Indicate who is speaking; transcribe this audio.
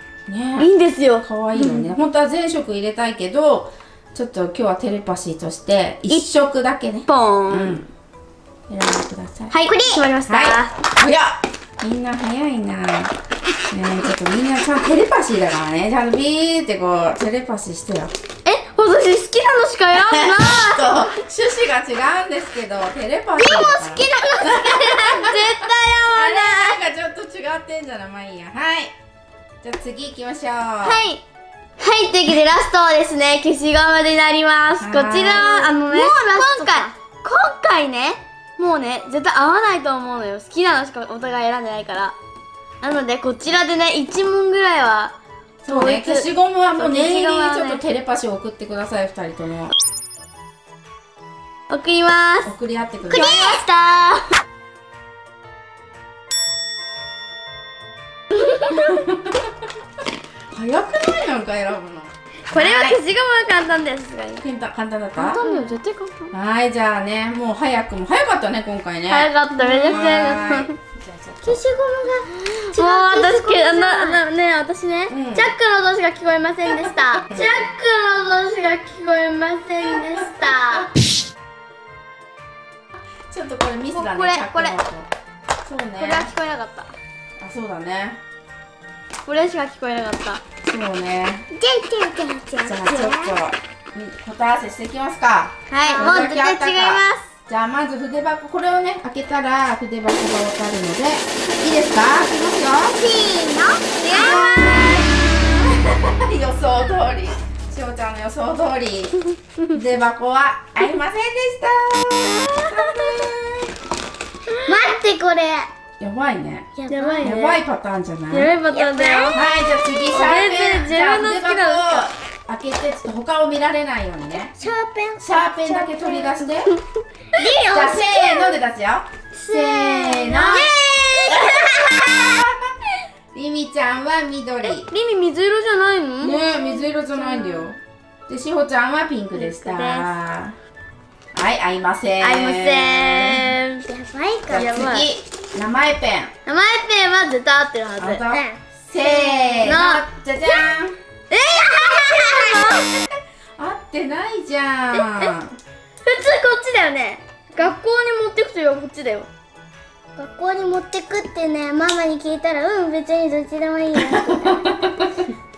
Speaker 1: い
Speaker 2: ね
Speaker 1: いんですよ。
Speaker 2: 可愛いよね。本当は全色入れたいけど、ちょっと今日はテレパシーとして一色だけね。
Speaker 1: ポーン。
Speaker 2: うん。選んでください。
Speaker 1: はい、決まりました。
Speaker 2: はい。みんな早いな。ねえ、ちょっとみんなちゃんとテレパシーだからね。ちゃんとビーってこう、テレパシーしてよ。
Speaker 1: え、私好きなのしか選んでない。
Speaker 2: 趣旨が違うんですけど、テレパシーだから。
Speaker 1: 好きなのしか。絶対
Speaker 2: あ
Speaker 1: 合わない。
Speaker 2: れなんかちょっと違ってんじゃない？まあいいや。はい。じゃあ次行きましょう。は
Speaker 1: はい。はい、というわけでラストはですね、消しゴムになります。こ
Speaker 2: はい
Speaker 1: ちらは、あのね、
Speaker 3: もうラスト
Speaker 1: 今回
Speaker 3: か、
Speaker 1: 今回ね、もうね、絶対合わないと思うのよ。好きなのしかお互い選んでないから。なので、こちらでね、1問ぐらいは、
Speaker 2: そうね、消しゴムはもう念入りにちょっとテレパシー送ってください、二人とも。
Speaker 1: 送ります。
Speaker 2: 送り合ってください。
Speaker 1: ました
Speaker 2: 早くない？なんか選ぶの。
Speaker 1: これは消しゴムは簡単です。
Speaker 2: 簡単簡単だった？
Speaker 1: 簡単だよ、絶対簡単。
Speaker 2: はい、じゃあね、もう早くも、早かったね、今回ね。
Speaker 1: 早かった、めちゃくちゃ早かった。
Speaker 3: 消しゴムが
Speaker 1: 私けあ
Speaker 3: 消しゴムじゃない
Speaker 1: のあのね私ね、
Speaker 2: うん
Speaker 1: チャックの音しか聞こえませんでした チャックの音しか聞こえませんでした
Speaker 2: とちょっとこれミスだね。
Speaker 1: これ
Speaker 2: チャックの音そうね。
Speaker 1: これは聞こえなかった
Speaker 2: あ、そうだね。
Speaker 1: これしか聞こえなかった
Speaker 2: そうね。
Speaker 3: じゃ
Speaker 2: あちょっとみ答え合わせしていきますか。
Speaker 1: はい
Speaker 2: こ
Speaker 1: もう絶対違います。
Speaker 2: じゃあまず筆箱。これをね開けたら筆箱がわかるのでいいですか？開けますよ。
Speaker 1: 違い
Speaker 2: 予想通り。しおちゃんの予想通り。筆箱はありませんでした。
Speaker 3: 待ってこれ
Speaker 2: やばいね。
Speaker 3: や
Speaker 1: やばいね。
Speaker 2: やばいパターンじゃない？
Speaker 1: やばいパターンだよ。
Speaker 2: はいじゃあ次シャーペン。
Speaker 1: 全然自分の好きな
Speaker 2: 開けてちょっと他を見られないようにね。
Speaker 3: シャーペン。
Speaker 2: シャーペンだけ取り出して。じ
Speaker 3: リ
Speaker 2: ゃあせーので出すよ。せーのりみちゃんは緑。ね
Speaker 1: リミ水色じゃないの、
Speaker 2: え水色じゃないんだよ。でしほちゃんはピンクでした。はい合いません。
Speaker 1: 合いません。
Speaker 3: やばいか
Speaker 2: じゃあ
Speaker 1: やばい。
Speaker 2: 次名前ペン。
Speaker 1: 名前ペンは絶対合ってるはず。
Speaker 2: あと
Speaker 3: うん
Speaker 2: せーの。
Speaker 1: の。
Speaker 2: じゃじゃん。
Speaker 1: え
Speaker 2: 合ってないじゃん。
Speaker 1: 普通こっちだよね。学校に持ってくとよこっちだよ。
Speaker 3: 学校に持ってくってねママに聞いたらうん別にどっちでもいいよ。